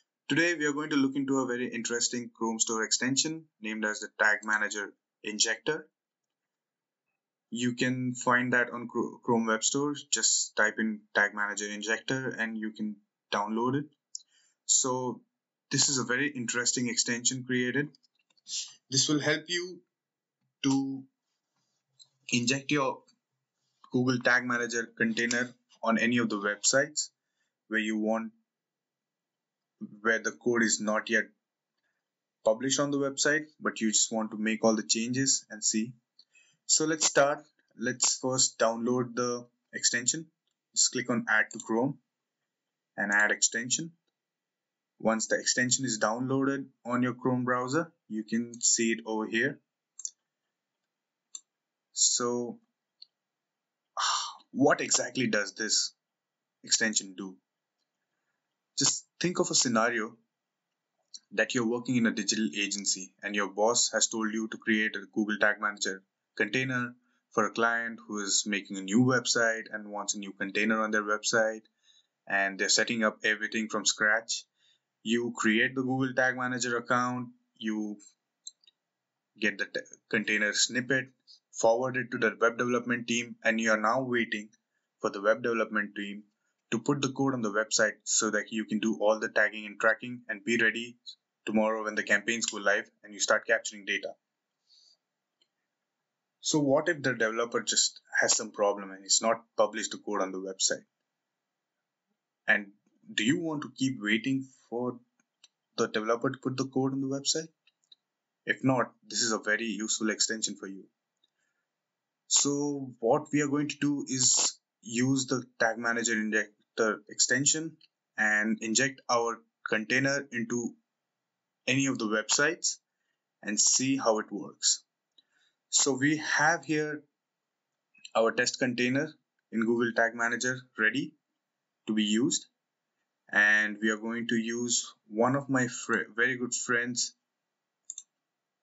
Today we are going to look into a very interesting Chrome Store extension named as the Tag Manager Injector. You can find that on Chrome Web Store. Just type in Tag Manager Injector and you can download it. So this is a very interesting extension created. This will help you to inject your Google Tag Manager container on any of the websites where you want where the code is not yet published on the website but you just want to make all the changes and see. So let's start. Let's first download the extension. Just click on add to Chrome and add extension. Once the extension is downloaded on your Chrome browser you can see it over here. So what exactly does this extension do just think of a scenario that you're working in a digital agency and your boss has told you to create a Google Tag Manager container for a client who is making a new website and wants a new container on their website and they're setting up everything from scratch. You create the Google Tag Manager account, you get the container snippet, forward it to the web development team, and you are now waiting for the web development team to put the code on the website so that you can do all the tagging and tracking and be ready tomorrow when the campaigns go live and you start capturing data. So what if the developer just has some problem and it's not published the code on the website? And do you want to keep waiting for the developer to put the code on the website? If not, this is a very useful extension for you. So what we are going to do is use the tag manager injector extension and inject our container into any of the websites and see how it works. So we have here our test container in Google Tag Manager ready to be used. And we are going to use one of my very good friends